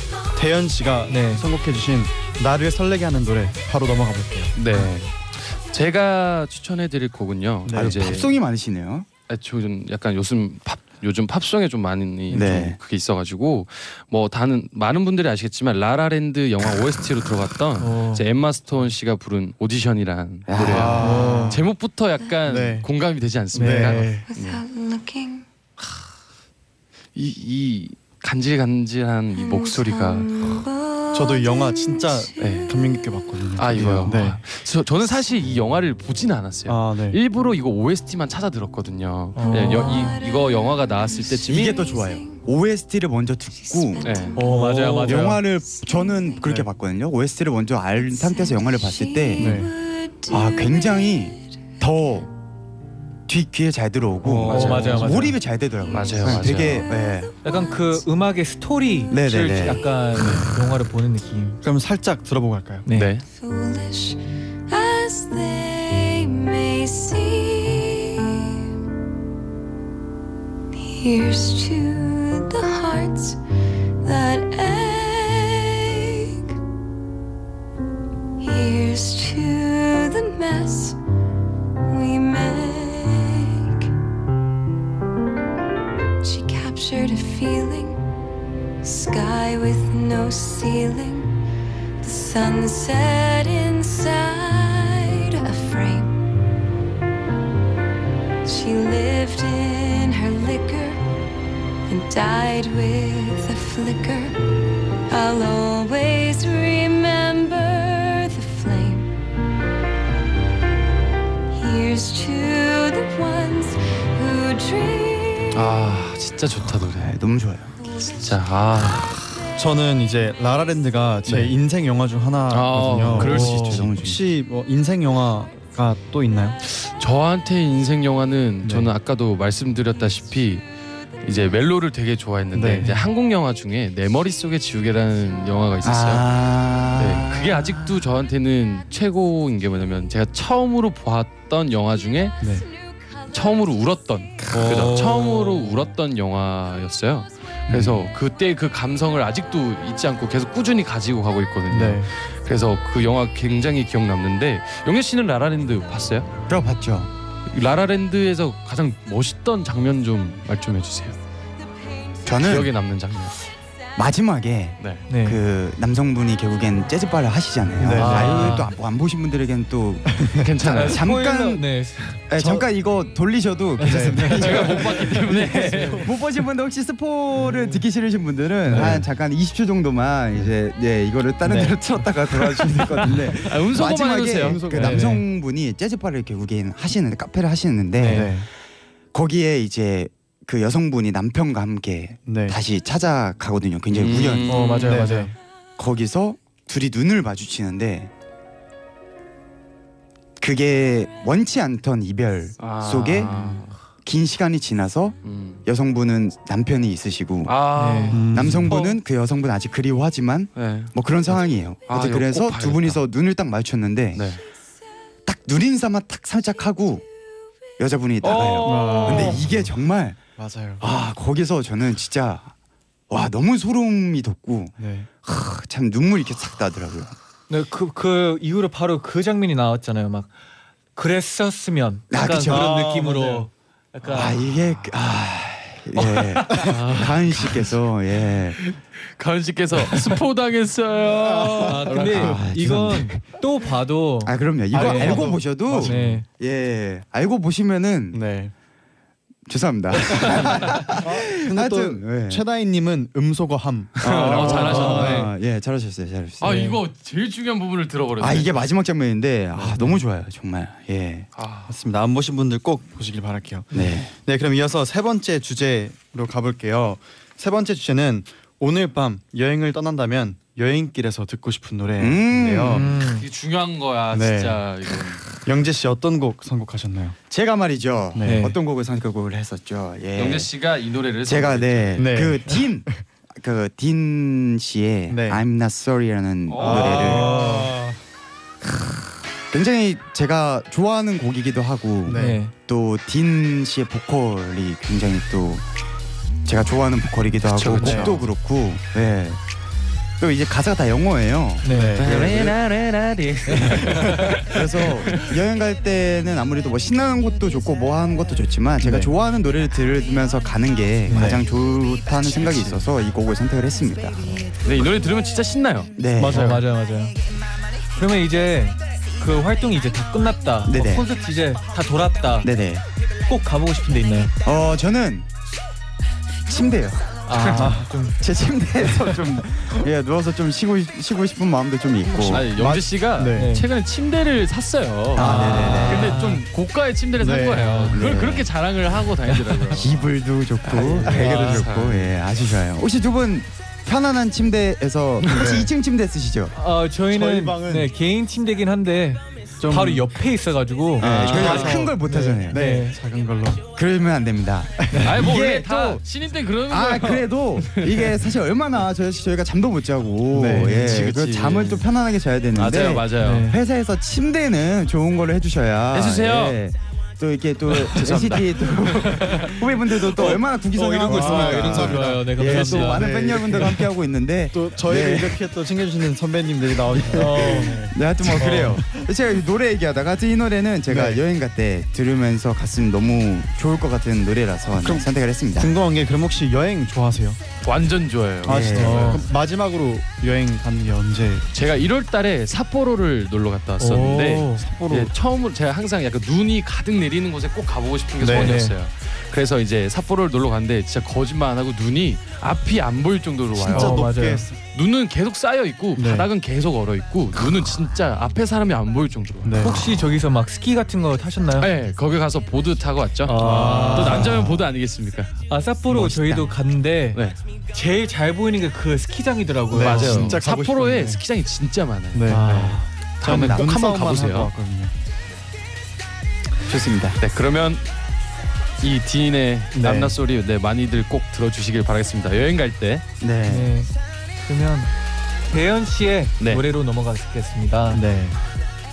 대현 씨가 네. 선곡해 주신 나를 설레게 하는 노래 바로 넘어가 볼게요. 네. 제가 추천해드릴 곡은요. 네. 이제 아주 팝송이 많으시네요. 아, 좀 약간 요즘 팝 요즘 팝송에 좀 많이 네. 좀 그게 있어가지고 뭐 다른 많은 분들이 아시겠지만 라라랜드 영화 OST로 들어갔던 어. 이제 엠마 스톤 씨가 부른 오디션이란 아. 노래예요. 제목부터 약간 네. 공감이 되지 않습니까? 네. Without looking, 이, 이 간질간질한 이 목소리가 저도 이 영화 진짜 네. 감명 깊게 봤거든요. 아 이거요. 네. 저, 저는 사실 이 영화를 보진 않았어요. 아 네. 일부러 이거 OST만 찾아 들었거든요. 어. 예, 여- 이, 이거 영화가 나왔을 때쯤이 이게 또 좋아요. OST를 먼저 듣고 네. 어 맞아요 맞아요. 영화를 저는 그렇게 네. 봤거든요. OST를 먼저 알 상태에서 영화를 봤을 때 네. 아 굉장히 더 뒷귀에 잘 들어오고 어, 맞아요. 맞아요, 맞아요. 몰입이 잘 되더라고요. 맞아요, 네, 맞아요. 되게 예. 약간 그 음악의 스토리를 네, 네, 네. 약간 영화를 보는 느낌. 그럼 살짝 들어보고 갈까요? 네. 네. foolish as they may seem. Here's to the hearts that ache. Here's to the mess we make. She captured a feeling, sky with no ceiling. The sunset inside a frame. She lived in her liquor and died with a flicker. I'll always remember the flame. Here's to the ones who dream. 아 진짜 좋다 네, 노래. 너무 좋아요. 진짜 아. 저는 이제 라라랜드가 제 네. 인생 영화 중 하나거든요. 아, 그럴 수 오. 있죠. 너무 좋아요. 혹시 뭐 인생 영화가 또 있나요? 저한테 인생 영화는 네. 저는 아까도 말씀드렸다시피 이제 멜로를 되게 좋아했는데 네. 이제 한국 영화 중에 내 머릿속에 지우개라는 영화가 있었어요. 아 네, 그게 아직도 저한테는 최고인 게 뭐냐면 제가 처음으로 보았던 영화 중에 네. 처음으로 울었던 그죠? 처음으로 울었던 영화였어요. 그래서 그때 그 감성을 아직도 잊지 않고 계속 꾸준히 가지고 가고 있거든요. 네. 그래서 그 영화 굉장히 기억 남는데 영애 씨는 라라랜드 봤어요? 들어봤죠. 라라랜드에서 가장 멋있던 장면 좀 말 좀 해주세요. 저는 기억에 남는 장면. 마지막에 네. 네. 그 남성분이 결국엔 재즈바를 하시잖아요. 네, 네. 아, 이거 또안 보신 분들에게는 또 괜찮아요. 스포일러, 잠깐 네. 예, 잠깐 이거 돌리셔도 괜찮습니다. 제가 못 봤기 네. 때문에 못 보신 분들 혹시 스포를 듣기 싫으신 분들은 한 잠깐 20초 정도만 이제 예 이거를 다른 데로 틀었다가 돌아주시면 될 것 같은데 아, 음소거만 해주세요. 그 네, 네. 남성분이 재즈바를 결국엔 하시는데 카페를 하시는데 네. 거기에 이제 그 여성분이 남편과 함께 네. 다시 찾아가거든요. 굉장히 음. 우연히 어, 맞아요, 네, 맞아요. 네. 거기서 둘이 눈을 마주치는데 그게 원치 않던 이별 아. 속에 긴 시간이 지나서 음. 여성분은 남편이 있으시고 아. 음. 남성분은 그 여성분 아직 그리워하지만 네. 뭐 그런 상황이에요. 아, 어쨌든 이거 그래서 꼭 두 분이서 눈을 딱 맞췄는데 네. 딱 눈인사만 딱 살짝 하고 여자분이 나가요. 어. 근데 이게 정말 맞아요. 아 거기서 저는 진짜 와 너무 소름이 돋고 네. 크, 참 눈물이 이렇게 싹 나더라고요. 네, 그, 그 이후로 바로 그 장면이 나왔잖아요. 막 그랬었으면 아, 약간 그쵸. 그런 아, 느낌으로 맞아요. 약간 아 이게 그- 아 예. 가은 씨께서 예. 가은 씨께서 스포 당했어요. 아, 근데 아, 이건 또 봐도 아 그럼요. 이거 아, 예. 알고 맞아요. 보셔도 네. 예. 알고 보시면은 네. 죄송합니다. 근데 또 네. 하여튼, 예. 최다희님은 음소거함. 어, 잘하셨네. 아, 예, 잘하셨어요. 잘하셨어요. 아 이거 제일 중요한 부분을 들어버렸어요. 아 이게 마지막 장면인데 아 너무 좋아요 정말 예 아, 맞습니다. 안 보신 분들 꼭 보시길 바랄게요. 네. 네, 그럼 이어서 세 번째 주제로 가볼게요. 세 번째 주제는 오늘 밤 여행을 떠난다면 여행길에서 듣고 싶은 노래인데요. 음. 이게 중요한 거야 네. 진짜 이거. 영재 씨 어떤 곡 선곡하셨나요? 제가 말이죠 네. 어떤 곡을 선곡을 했었죠 예 영재 씨가 이 노래를 제가 선곡했죠. 네 네. 그딘 그 딘 씨의 네. I'm Not Sorry라는 노래를 아. 굉장히 제가 좋아하는 곡이기도 하고 네. 또 딘 씨의 보컬이 굉장히 또 제가 좋아하는 보컬이기도 그쵸, 하고 그쵸. 곡도 그렇고 네. 또 이제 가사가 다 영어예요. 네. 네. 레라레라리. 그래서 여행 갈 때는 아무래도 뭐 신나는 것도 좋고 뭐 하는 것도 좋지만 제가 네. 좋아하는 노래를 들으면서 가는 게 네. 가장 좋다는 생각이 있어서 이 곡을 선택을 했습니다. 네, 이 노래 들으면 진짜 신나요. 네. 맞아요, 맞아요, 맞아요. 그러면 이제 그 활동이 이제 다 끝났다. 뭐 네네. 콘서트 이제 다 돌았다. 네네. 꼭 가보고 싶은 데 있나요? 어 저는 침대요. 아, 좀 제 침대에서 좀 예, 누워서 좀 쉬고 쉬고 싶은 마음도 좀 있고. 아니 영재 씨가 네. 최근에 침대를 샀어요. 아, 네네네. 근데 좀 고가의 침대를 산 네. 거예요. 그걸 네. 그렇게 자랑을 하고 다니더라고요. 이불도 좋고 아, 베개도 좋고 예 아주 좋아요. 혹시 두 분 편안한 침대에서 네. 혹시 2층 침대 쓰시죠? 어, 저희는 저희 방은- 네, 개인 침대긴 한데 바로 옆에 있어가지고 아, 네, 저희가 바로- 큰 걸 못 하잖아요. 네. 네. 작은 걸로. 그러면 안 됩니다. 아니 뭐 이게 원래 다 또- 신인 때 그러는 거예요. 아 그래도 이게 사실 얼마나 저희 저희가 잠도 못 자고 네, 예, 그치, 그 그치. 잠을 또 편안하게 자야 되는데 맞아요, 맞아요. 네. 회사에서 침대는 좋은 걸로 해주셔야 예. 해주세요. 또 이렇게 또 NCT 또 후배분들도 또 얼마나 구기성을 이런 거 하고 있습니다. 있습니까? 이런 소리. 좋아요. 네, 예, 감사합니다. 또 많은 네. 팬 여러분들과 함께 하고 있는데 또 저희를 네. 이렇게 또 챙겨주시는 선배님들이 나오니까 어, 네, 하여튼 뭐 그래요. 제가 이 노래 얘기하다가 하여튼 이 노래는 제가 네. 여행 갈 때 들으면서 갔으면 너무 좋을 것 같은 노래라서 네, 선택을 했습니다. 궁금한 게 그럼 혹시 여행 좋아하세요? 네. 어. 완전 좋아요. 아, 진짜요? 그럼 마지막으로 여행 가는 게 언제? 제가 1월 달에 삿포로를 놀러 갔다 왔었는데 오, 삿포로. 예, 처음으로 제가 항상 약간 눈이 가득 내리는 곳에 꼭 가보고 싶은 게 네. 소원이었어요. 그래서 이제 삿포로를 놀러 갔는데 진짜 거짓말 안 하고 눈이 앞이 안 보일 정도로 와요. 진짜 어, 높게 맞아요. 눈은 계속 쌓여 있고 네. 바닥은 계속 얼어 있고 눈은 진짜 앞에 사람이 안 보일 정도로. 와요. 네. 혹시 저기서 막 스키 같은 거 타셨나요? 네, 거기 가서 보드 타고 왔죠. 아. 또 남자면 보드 아니겠습니까? 아, 삿포로 저희도 갔는데 네, 제일 잘 보이는 게 그 스키장이더라고요. 네, 맞아요. 진짜 가고 삿포로에 싶은데. 스키장이 진짜 많아요. 네. 아, 다음에 저는 꼭 한번 눈싸움만 하고 가보세요. 왔거든요. 좋습니다. 네, 그러면 이 디인의 네. 남나 소리 네 많이들 꼭 들어주시길 바라겠습니다. 여행 갈 때. 네. 네. 그러면 배현 씨의 네. 노래로 넘어가겠습니다. 네.